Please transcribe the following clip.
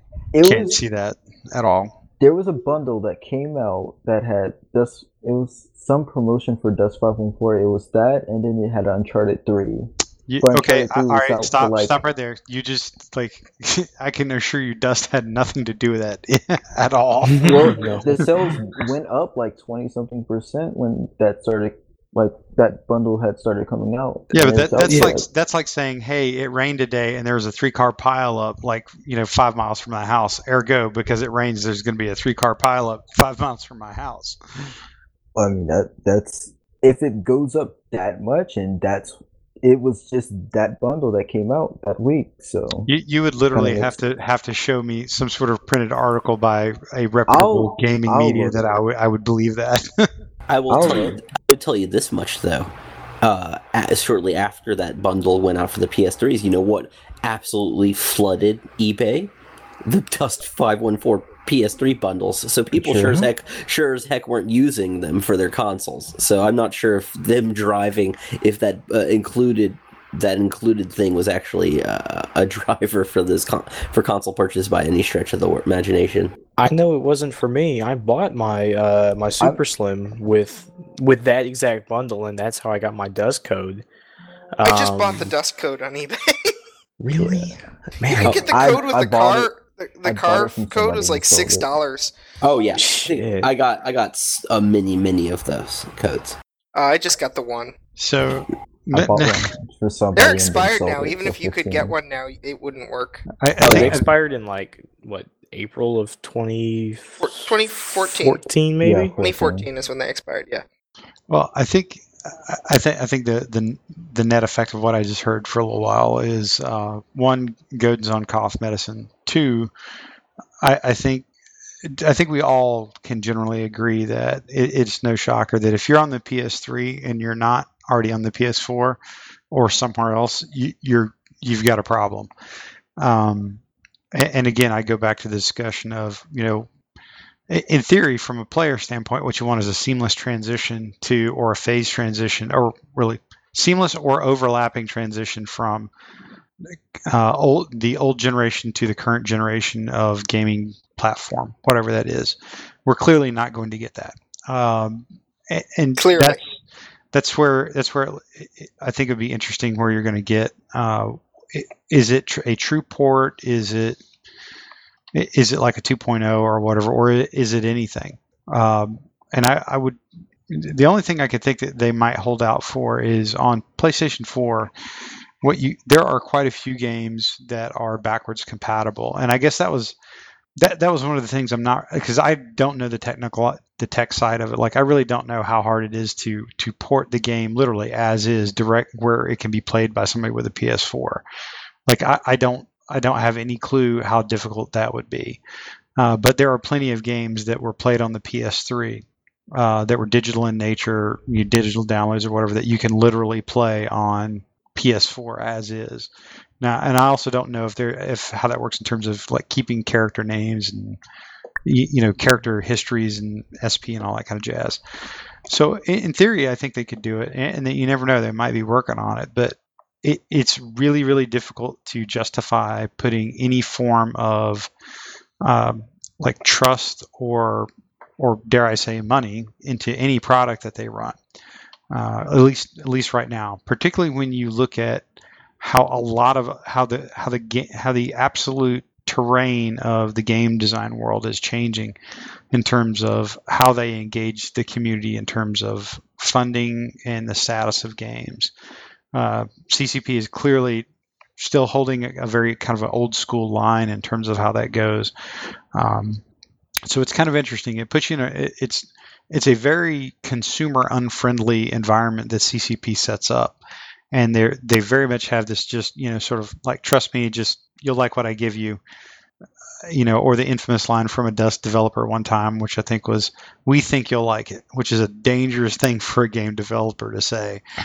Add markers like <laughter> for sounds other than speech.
it Can't was see that at all. there was a bundle that came out that had Dust. It was some promotion for Dust 514. It was that, and then it had Uncharted 3. You, okay, Uncharted 3 all was right, out for, stop, like- stop right there. You just like <laughs> I can assure you, Dust had nothing to do with that <laughs> at all. <laughs> Well, No. the sales went up like 20 something percent when that started. Like that bundle had started coming out. Yeah, but that, that's like like- that's like saying, "Hey, it rained today, and there was a three-car pileup, like you know, five miles from my house. Ergo, because it rains, there's going to be a three-car pileup five miles from my house." I mean that that's if it goes up that much, and that's it was just that bundle that came out that week. So You, you would literally Kinda have to have to show me some sort of printed article by a reputable I'll- gaming I'll media look that it I would I would believe that. <laughs> I will tell you. I would tell you this much though. Uh, a- shortly after that bundle went out for the PS3s, you know what absolutely flooded eBay? The Dust Five One Four PS3 bundles. So people sure. as heck, sure as heck, weren't using them for their consoles. So I'm not sure if them driving, if that uh, included that included thing was actually uh, a driver for this con- for console purchase by any stretch of the wor- imagination. I know it wasn't for me. I bought my uh my Super Slim with with that exact bundle, and that's how I got my dust code. I just bought the Um, dust code on eBay. <laughs> Really, you man. can I- get the I- code with I the bought car. it- The, the bought car code somebody was like six dollars. Oh yeah, Shit. I got I got a many many of those codes. Uh, I just got the one. so I n- bought one for somebody. They're and they expired now. Even if you could get one now, it wouldn't work. I, I Oh, they think expired in like what April of 2014, Four- 2014. maybe. Yeah. 2014 is when they expired. Yeah. Well, I think I- think I think the, the the net effect of what I just heard for a little while is uh, one, Godin's on cough medicine. Two, I, I think I think we all can generally agree that it, it's no shocker that if you're on the PS3 and you're not already on the PS4 or somewhere else, you, you're you've got a problem. Um, and, and again, I go back to the discussion of you know in theory, from a player standpoint, what you want is a seamless transition to, or a phase transition, or really seamless or overlapping transition from uh, old the old generation to the current generation of gaming platform, whatever that is. We're clearly not going to get that. Um, a- and Clearly. that's that's where that's where it- I think it'd be interesting where you're going to get. Uh, is it tr- a true port? Is it is it like a 2.0 or whatever, or is it anything? Um, and I, I would. The only thing I could think that they might hold out for is on PlayStation 4. What you there are quite a few games that are backwards compatible, and I guess that was that that was one of the things I'm not because I don't know the technical the tech side of it. Like I really don't know how hard it is to to port the game literally as is direct where it can be played by somebody with a PS4. Like I, I don't I don't have any clue how difficult that would be. Uh, but there are plenty of games that were played on the PS3 uh, that were digital in nature, you digital downloads or whatever that you can literally play on PS4 as is. Now, and I also don't know if there if how that works in terms of like keeping character names and you, you know character histories and SP and all that kind of jazz. So in, in theory, I think they could do it, and, and you never know they might be working on it, but it, it's really really difficult to justify putting any form of um, like trust or or dare I say money into any product that they run. Uh, at least at least right now, particularly when you look at how a lot of how the how the how the absolute terrain of the game design world is changing in terms of how they engage the community in terms of funding and the status of games. Uh, CCP is clearly still holding a, a very kind of an old school line in terms of how that goes. Um, so it's kind of interesting. It puts you in a it, it's it's a very consumer unfriendly environment that CCP sets up, and they they very much have this just you know sort of like trust me, just you'll like what I give you, you know, or the infamous line from a Dust developer one time, which I think was "We think you'll like it," which is a dangerous thing for a game developer to say